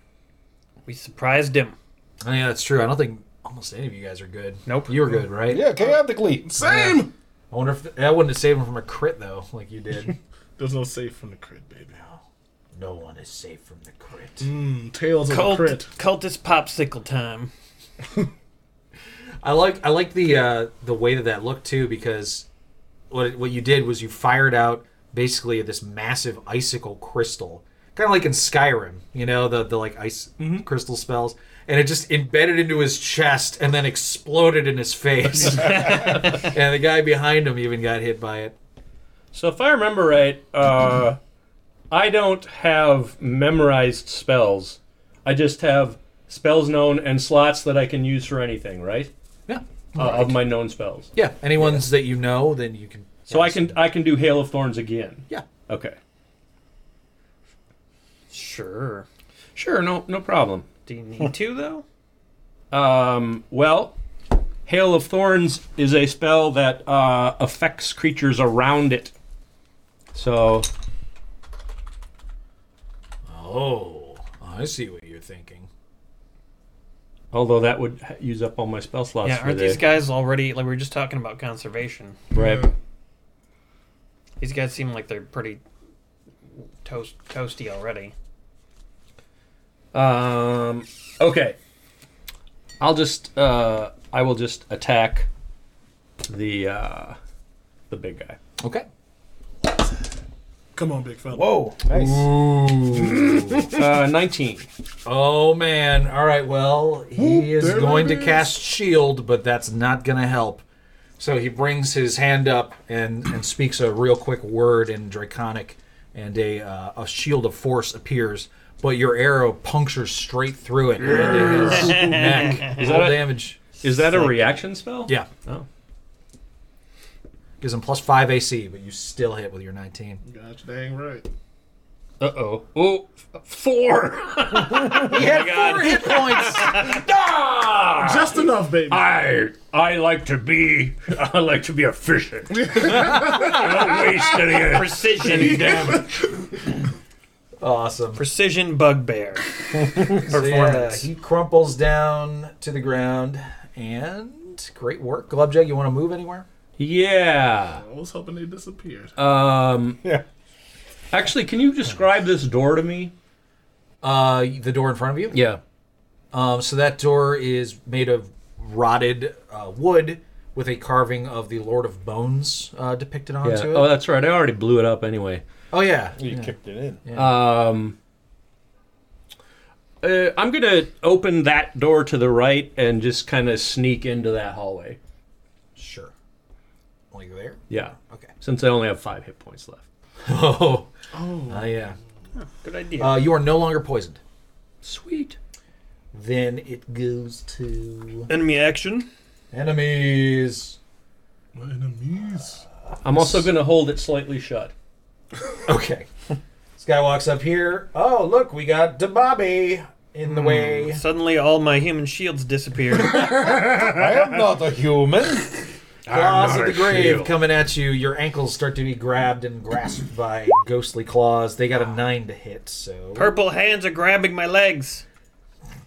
We surprised him. Oh, yeah, that's true. I don't think almost any of you guys are good. Nope. You were good, right? Yeah, chaotically. Same. I wonder if that wouldn't have saved him from a crit though, like you did. There's no safe from the crit, baby. no one is safe from the crit. Mm, tails of the Cult, crit. cultist popsicle time. I like I like the uh, the way that that looked too because what what you did was you fired out basically this massive icicle crystal, kind of like in Skyrim, you know the the like ice Mm-hmm. crystal spells, and it just embedded into his chest and then exploded in his face, and the guy behind him even got hit by it. So if I remember right, uh, I don't have memorized spells. I just have spells known and slots that I can use for anything, right? Yeah, Uh, of my known spells. yeah. Any ones that you know, then you can. So I can I can do hail of thorns again. Yeah. Okay. Sure. Sure. No no problem. Do you need to though? Um, well, hail of thorns is a spell that uh, affects creatures around it. So Oh, I see what you're thinking. although that would h- use up all my spell slots yeah. for Aren't these the- guys already like we were just talking about conservation? right. These guys seem like they're pretty toast toasty already. Um. Okay. I'll just. Uh. I will just attack the uh, the big guy. Okay. Come on, big fella. Whoa. Nice. Uh, Nineteen. Oh man! All right. Well, he is there going it to is. cast shield, but that's not going to help. So he brings his hand up and, and speaks a real quick word in Draconic, and a uh, a shield of force appears. But your arrow punctures straight through it and into his neck. Is that a- damage? Is that a reaction spell? Yeah, Oh. gives him plus five AC, but you still hit with your nineteen. Gosh dang right. Uh oh. Oh. f- Four. Oh He had four hit points. ah! Just enough, baby. I I like to be I like to be efficient. Don't waste any. Precision damage. Awesome. Precision bugbear. performance. he crumples down to the ground, and great work, Glubjug. You want to move anywhere? Yeah. I was hoping they disappeared. Um. Yeah. Actually, can you describe this door to me? Uh, the door in front of you. Yeah. Um, so that door is made of rotted uh, wood with a carving of the Lord of Bones uh, depicted onto Yeah. it. Oh, that's right. I already blew it up anyway. oh yeah. You kicked it in. Um, uh, I'm gonna open that door to the right and just kind of sneak into that hallway. Sure. Like there. Yeah, Okay. since I only have five hit points left. Oh. Oh yeah. Good idea. Uh, you are no longer poisoned. Sweet. Then it goes to Enemy action. enemies. My enemies. I'm also going to hold it slightly shut. Okay. this guy walks up here. Oh, look, we got Dababe in Hmm. the way. Suddenly, all my human shields disappear. I am not a human. Claws of not the a grave shield. coming at you. Your ankles start to be grabbed and grasped by ghostly claws. They got a nine to hit, so Purple hands are grabbing my legs.